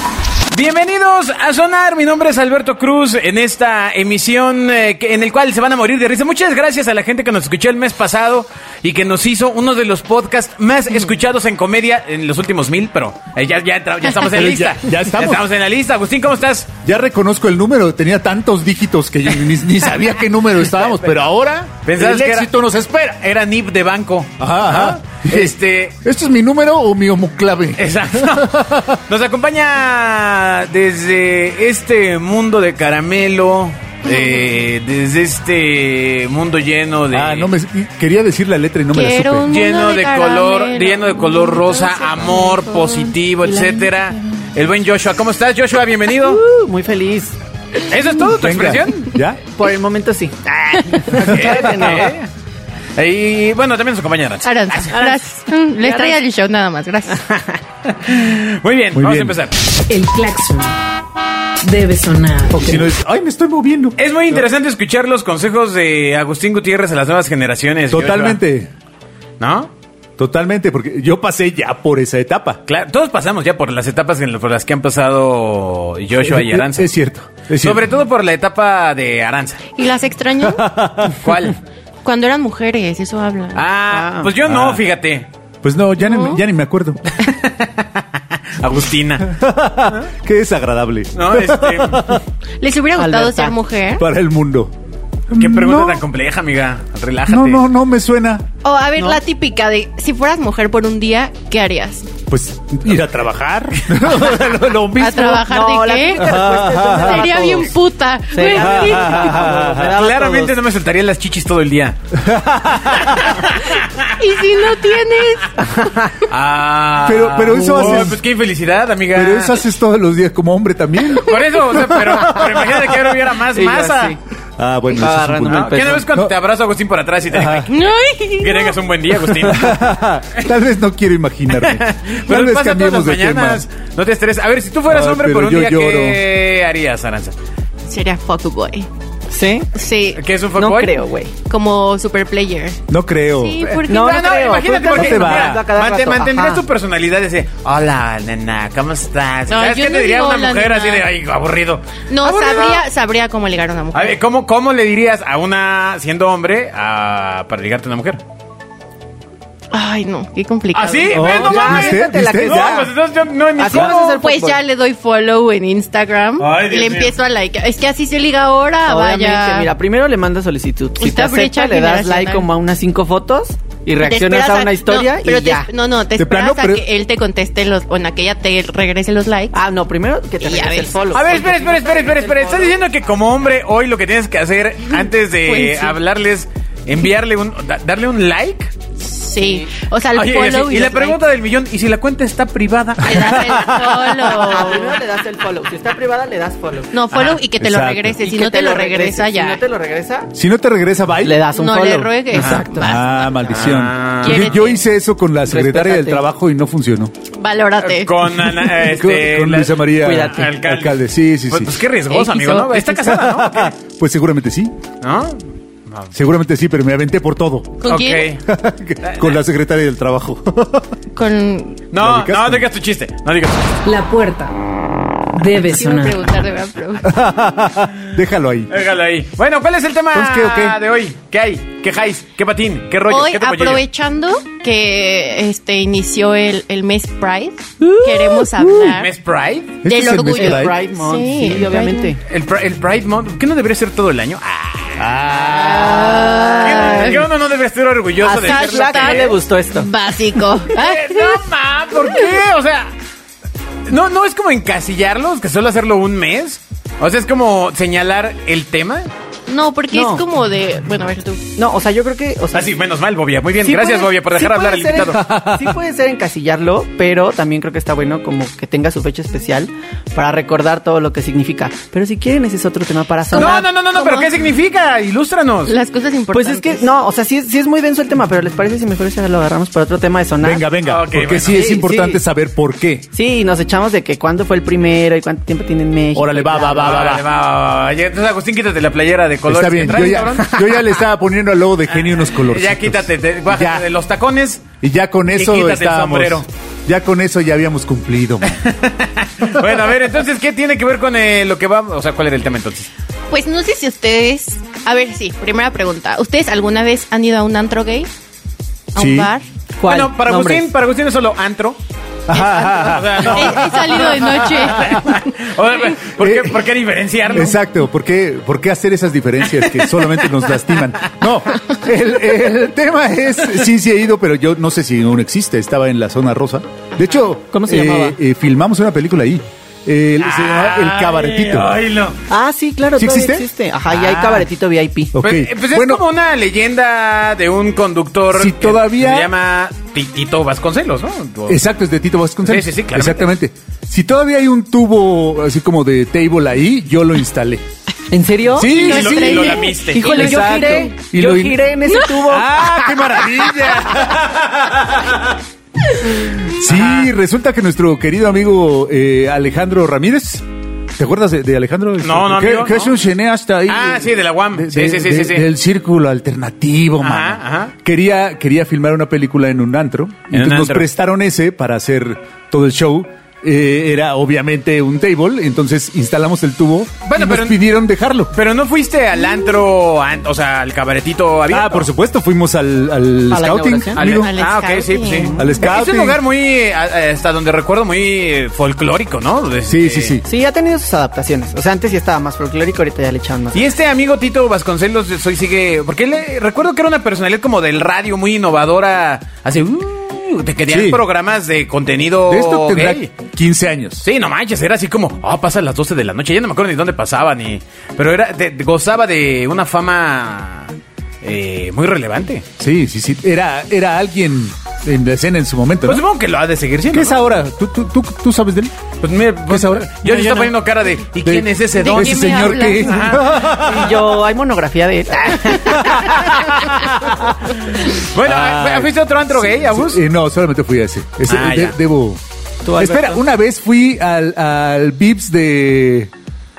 Bienvenidos a Sonar, mi nombre es Alberto Cruz en esta emisión eh, que- en el cual se van a morir de risa. Muchas gracias a la gente que nos escuchó el mes pasado y que nos hizo uno de los podcasts más escuchados en comedia en los últimos mil, pero eh, ya, ya tra- ya estamos en la Ya- lista. ya estamos. en la lista. Agustín, ¿cómo estás? Ya reconozco el número, tenía tantos dígitos que yo ni, ni sabía qué número estábamos, pero ahora Pensabas el que era- éxito nos espera. Era NIP de banco. Ajá, ajá. Este... ¿Esto es mi número o mi homuclave? Exacto. Nos acompaña desde este mundo de caramelo, eh, desde este mundo lleno de Ah, no me quería decir la letra y no me la Quiero supe. un- lleno Mundo de de color, caramelo, lleno de color mundo rosa, de amor corazón, positivo, y la etcétera. gente. El buen Joshua, ¿cómo estás, Joshua? Bienvenido. Uh, muy feliz. ¿Eso es todo tu Venga, expresión? ¿Ya? Por el momento sí. Claro que no. Y ¿eh? bueno, también nos acompaña Aranza. Aranza, gracias. Mm, Les traía el show nada más, gracias. Muy bien, Muy vamos bien. a empezar. El claxon debe sonar. Si no es, ay, me estoy moviendo. Es muy interesante escuchar los consejos de Agustín Gutiérrez a las nuevas generaciones. Joshua. Totalmente, ¿No? totalmente, porque yo pasé ya por esa etapa. Claro, todos pasamos ya por las etapas en- por las que han pasado Joshua y Aranza. Eh, Es cierto, es cierto. Sobre todo por la etapa de Aranza. ¿Y las extraño? ¿Cuál? Cuando eran mujeres, eso habla. Ah, Ah. pues yo no, Ah. fíjate. Pues no, ya, ¿No? Ni, ya ni me acuerdo. Agustina. Qué desagradable No, este, ¿Les hubiera gustado Alberta. ser mujer? para el mundo. qué pregunta No, tan compleja, amiga. Relájate. No, no, no me suena. O a ver, la típica de si fueras mujer por un día, ¿qué harías? Pues ir a trabajar. lo, lo mismo. ¿A trabajar No, de la qué? típica respuesta es donde se Sería va bien todos. puta. Sí. Güey, Ajá, sí. ajá, ajá, ajá. Ah, Me daba Ah, Claramente todos. no me soltaría las chichis todo el día. Y si no tienes. Ah. Pero- pero eso Uy, haces- Pues qué infelicidad, amiga. Pero eso haces todos los días como hombre también. Por eso, o sea, pero, pero imagínate que ahora hubiera más Sí, yo masa. sí. Ah, bueno, eso es un Agarrándome punto. ¿Qué no ves cuando No. te abrazo Agustín por atrás y te digo Ay, que tengas un buen día, Agustín? ah, Tal vez no quiero imaginarme. Pero Tal vez pasa todas las cambiemos de tema. mañanas. No te estreses. A ver, si tú fueras Ay, hombre pero por un yo día, ¿qué lloro. harías, Aranza? Sería fuckboy. ¿Sí? Sí, ¿Qué es un No fuckboy? creo, güey. como super player. No creo. Sí, porque No, Oh. No, no no, creo. imagínate Tú te porque vas mira, enamorando a cada mante- rato. mantendrías Ajá. tu personalidad y decir, hola, nena, ¿cómo estás? No, ¿Sabes yo qué no te diría digo una hola, mujer nena. así de, ay, aburrido? Ah, No, Aburrido. sabría, sabría cómo ligar a una mujer. A ver, ¿cómo, ¿cómo le dirías a una, siendo hombre, a- para ligarte a una mujer? Ay, no, qué complicado. ¿Ah, sí? Oh, ¿Ves? no ya, mames. ¿viste? Te la ¿Viste? que No, Ya. pues entonces yo no, ni Así cómo. vas a hacer Pues fútbol. ya le doy follow en Instagram. Ay, Dios le mío. empiezo a like. Es que así se liga ahora, Obviamente, vaya. mira, primero le mandas solicitud. Si Está te acepta, brecha le das generacional. like como a unas cinco fotos y Te reaccionas esperas a una historia no, y pero te- ya. no, no, te De plano, esperas a pero- que él te conteste los, bueno, que ella te regrese los likes. Ah, no, primero que te Y ya regrese el ves. follow. A ver, espera, espera, espera, espera, espera. Estás diciendo que como hombre hoy lo que tienes que hacer antes de Pues sí. hablarles, enviarle un, da- darle un like. sí. O sea, el Oye, y así, follow y, y, la los pregunta del millón, ¿y si la cuenta está privada? likes. Te das el Primero le follow. das el follow. Si está privada, le das follow. No, follow Ah, y que te lo exacto. regrese. Y Si que no te, lo regresa, Si ya. no te lo regresa, Si no te regresa, bye. le das un No follow. le ruegues. Exacto. Ah, maldición. Ah. Porque yo Quiérete. hice eso con la secretaria del Respétate. trabajo y no funcionó. Valórate. Con, Ana- este, Con- con la- Luisa María Cuídate. alcalde. Sí, sí, Pues, sí. pues qué riesgoso, amigo, ¿no? XO. Está casada, ¿no? ¿O qué? Pues seguramente sí. ¿No? Seguramente sí, pero me aventé por todo. ¿Con Ok. quién? con la secretaria del trabajo. Con. ¿La No, ubicas? no, no digas tu chiste. No digas tu chiste. La puerta debe Te iba a sonar. preguntar, de verdad, pero- Déjalo ahí. Déjalo ahí. Bueno, ¿cuál es el tema Entonces, ¿qué, o qué? de hoy? ¿Qué hay? ¿Qué jais? ¿Qué patín? ¿Qué rollo? Hoy, ¿Qué topollillo? aprovechando que este inició el, el mes Pride, Uh, queremos hablar ¿Mes Pride? ¿Este del es el mes orgullo. Pride? Pride Month. Sí, Sí, Pride obviamente. ¿El, Pri- el Pride Month? ¿Qué no debería ser todo el año? Ah. ¿Qué- ¿Qué uno no debería estar orgulloso de Hasta ser lo que Hashtag, hashtag. ¿qué es? le gustó esto? básico. Ah, Eh, No, ma, ¿por qué? O sea, no, no es como encasillarlos, que solo hacerlo un mes. O sea, es como señalar el tema. No, porque No. es como de. Bueno, a ver tú. No, o sea, yo creo que... O Ah, sea, Así, Ah, menos mal, Bobia. Muy bien, Sí gracias, puede- Bobia, por sí dejar hablar al puede ser invitado. en- sí puede ser encasillarlo, pero también creo que está bueno como que tenga su fecha especial para recordar todo lo que significa. Pero si quieren, ese es otro tema para No, sonar. no, no, no, no, pero ¿qué significa? Ilústranos. Las cosas Pues importantes. es que, no, o sea, sí, es- sí es muy denso el tema, pero ¿les parece si mejor ya lo agarramos para otro tema de sonar? Venga, venga. Ok, porque bueno. sí es Sí, importante sí. saber por qué. Sí, nos echamos de que cuándo fue el primero y cuánto tiempo tiene en México. Órale, va, va, va, va, Vale, va. va, va, va. Ya, Entonces, Agustín, quítate la playera de colores Está que bien. traes, Yo ya, cabrón. yo ya le estaba poniendo al logo de genio unos colores. Ya quítate, te- bájate Ya. de los tacones. Y ya con eso quítate el estábamos. sombrero. Ya con eso ya habíamos cumplido. man. Bueno, a ver, entonces, ¿qué tiene que ver con eh, lo que va? O sea, ¿cuál era el tema entonces? Pues no sé si ustedes. A ver, sí, primera pregunta. ¿Ustedes alguna vez han ido a un antro gay? ¿A un Sí. bar? ¿Cuál? Bueno, para Nombres. Agustín, para Agustín es solo antro. Ajá, O ajá, ajá. sea, no. He, he salido de noche. O sea, pues, ¿por, qué, ¿Por qué diferenciarlo? Exacto, ¿por qué, por qué hacer esas diferencias que solamente nos lastiman? No, el, el tema es, sí, sí he ido, pero yo no sé si aún existe, estaba en la zona rosa. De hecho, ¿Cómo se eh, llamaba? eh, filmamos una película ahí, El- se llamaba El Ay, Cabaretito. Ay, no. Ah, sí, claro, ¿Sí todavía existe? existe. Ajá, y hay Ah. cabaretito VIP. Ok, Pues, eh, pues es bueno, como una leyenda de un conductor Si que todavía- se llama Titito Vasconcelos, ¿no? O- Exacto, es de Tito Vasconcelos. Sí, sí, sí, claramente. Exactamente. Si todavía hay un tubo así como de table ahí, yo lo instalé. ¿En serio? Sí, y lo, sí. y lo lamiste. Híjole, yo Exacto. giré. Y yo lo- giré en ese tubo. ¡Ah, qué maravilla! sí, resulta que nuestro querido amigo eh, Alejandro Ramírez. ¿Te acuerdas de, de Alejandro? Este, No, no, Que, amigo, que no. es un cineasta ahí. Ah, sí, de la UAM. Sí, sí, sí, sí, sí. Del círculo alternativo, Ajá, mano. ajá. Quería, quería filmar una película en un antro. En entonces un nos antro. prestaron ese para hacer todo el show. Eh, era obviamente un table, entonces instalamos el tubo Bueno, y nos pero- pidieron dejarlo. Pero no fuiste al antro, an- o sea, al cabaretito abierto. Ah, por supuesto, fuimos al, al ¿A la scouting. inauguración? Al- amigo. Al ah, ok, sí, scouting. sí. Al Es un scouting. lugar muy, eh, a- hasta donde recuerdo, muy eh, folclórico, ¿no? De- este Sí, sí, sí. Sí, ha tenido sus adaptaciones. O sea, antes ya estaba más folclórico, ahorita ya le echaban más. Y este amigo Tito Vasconcelos, soy sigue. Porque él, eh, recuerdo que era una personalidad como del radio, muy innovadora. Así, uh, te querían Sí. programas de contenido. De esto tendrá gay. 15 años. Sí, no manches, era así como, ah, pasa a las 12 de la noche, ya no me acuerdo ni dónde pasaba, ni... Pero era, de- de- gozaba de una fama eh, muy relevante. Sí, sí, sí. Era, era alguien en la escena en su momento. ¿no? Pues supongo que lo ha de seguir siendo. ¿Qué es ¿no? ahora? ¿Tú, tú, tú, tú sabes de él? Pues mira, pues, es ahora? Yo No, le ya estoy no. poniendo cara de, ¿y De- quién es ese don? ¿Ese quién me señor que hablas? Y yo, hay monografía de él. Bueno, ¿fu- ¿fuiste a otro antro gay, Abus? Sí, eh, no, solamente fui a ese. Ese, eh, Ah, de- ya. debo. Tú, Alberto. Espera, una vez fui al, al Vips de.